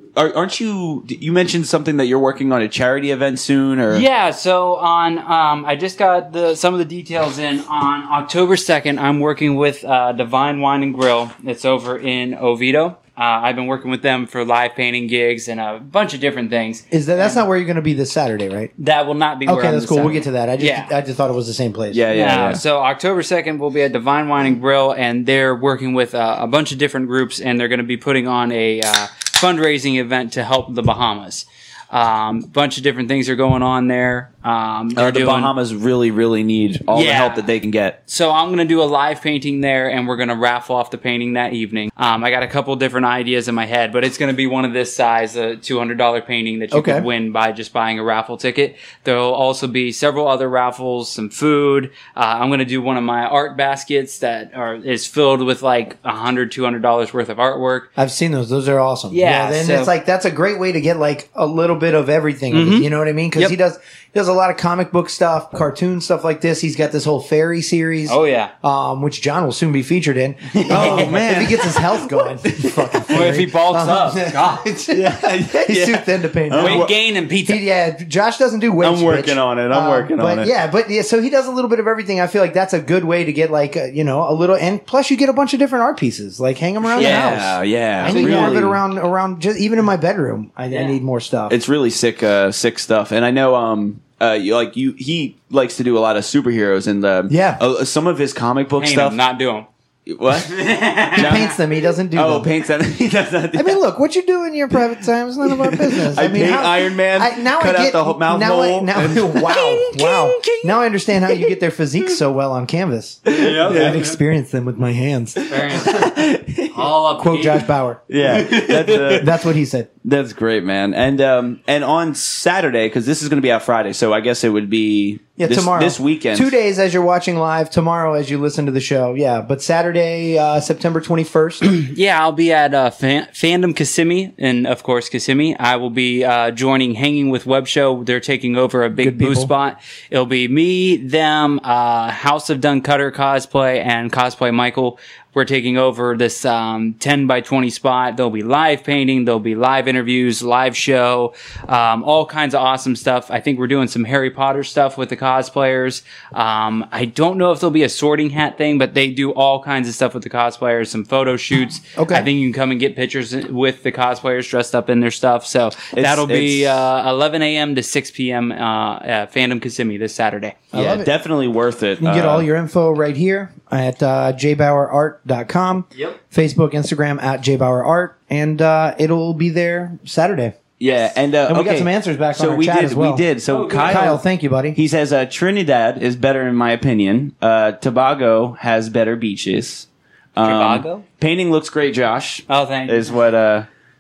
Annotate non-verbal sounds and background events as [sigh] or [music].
are, aren't you? You mentioned something that you're working on a charity event soon, or Yeah, so on, um, I just got the some of the details in on October second. I'm working with uh, Divine Wine and Grill. It's over in Oviedo. Uh, I've been working with them for live painting gigs and a bunch of different things. Is that that's not where you're going to be this Saturday, right? That will not be where Okay, I'm that's this cool. We'll Saturday. get to that. I just Yeah. I just thought it was the same place. yeah, yeah, Yeah, yeah. So October 2nd, we'll be at Divine Wine and Grill, and they're working with uh, a bunch of different groups, and they're going to be putting on a uh, fundraising event to help the Bahamas. A um, bunch of different things are going on there. Um, Uh, they're the doing- Bahamas really, really need all the Yeah. help that they can [laughs] get. So I'm gonna do a live painting there, and we're gonna raffle off the painting that evening. Um, I got a couple different ideas in my head, but it's gonna be one of this size, a $200 painting that you Okay. could win by just buying a raffle ticket. There'll also be several other raffles, some food. Uh, I'm gonna do one of my art baskets that are is filled with like 100 $200 worth of artwork. I've seen those. Those are awesome. Yeah, and so- it's like that's a great way to get like a little bit of everything. You know what I mean? Because Mm-hmm. Yep. he does he does a lot of comic book stuff, cartoon stuff like this. He's got this whole fairy series. Oh yeah. Um, which John will soon be featured [laughs] in. Oh, Um, man. [laughs] if he gets his health going, fucking Or if fairy. he bulks up, [laughs] Uh-huh. God. he's too thin to paint. Oh, weight wor- gain and pizza. He- yeah, Josh doesn't do weights. I'm working bitch. on it. I'm Um, working but on it. Yeah, but yeah, so he does a little bit of everything. I feel like that's a good way to get like uh, you know a little, and plus you get a bunch of different art pieces. Like hang them around the Yeah, house. yeah. I need more of really. it around around just even in my bedroom. I, I need more stuff. It's really sick, uh, sick stuff. And I know, um, uh, you, like you, he likes to do a lot of superheroes and um, Yeah. uh, some of his comic book Paint stuff. him, not do him. [laughs] what? [laughs] he paints them. He doesn't do. oh, them. paints that. [laughs] He does not. do I mean, look, what you do in your private time is none [laughs] of our business. I paint Iron Man, cut out the ho- mouth now hole, I, now, [laughs] [laughs] wow, wow. Now I understand how you get their physique so well [laughs] on canvas. I've experienced them with my hands. All up. Quote Josh Bauer. yeah, that's, uh, [laughs] That's what he said. that's great, man. And um, and on Saturday because this is going to be out Friday, so I guess it would be Yeah, this, tomorrow. this weekend. Two days as you're watching live, tomorrow as you listen to the show. Yeah, but Saturday, uh, September [clears throat] 21st. Yeah, I'll be at uh, Fan- Fandom Kissimmee, and of course Kissimmee. I will be uh, joining Hanging with Web Show. They're taking over a big Good booth people. spot. It'll be me, them, uh, House of Dun Cutter cosplay, and cosplay Michael. We're taking over this um, ten by twenty spot. There'll be live painting. There'll be live interviews, live show, um, all kinds of awesome stuff. I think we're doing some Harry Potter stuff with the cosplayers. Um, I don't know if there'll be a sorting hat thing, but they do all kinds of stuff with the cosplayers. Some photo shoots. Okay. I think you can come and get pictures with the cosplayers dressed up in their stuff. So that'll be it's- uh, 11 a.m. to 6 p.m. Uh, at Fandom Kissimmee this Saturday. yeah, love it. definitely worth it. You can get Uh, all your info right here at uh, jbauerart.com. Yep. Facebook, Instagram at jbauerart. And uh, it'll be there Saturday. yeah, and uh, And we got okay. some answers back So on our we chat did, as well. Oh, we did. So Kyle, Kyle, thank you, buddy. He says uh, Trinidad is better in my opinion. Uh, Tobago has better beaches. Um, Tobago? painting looks great, Josh. Oh, thank you. Is what uh,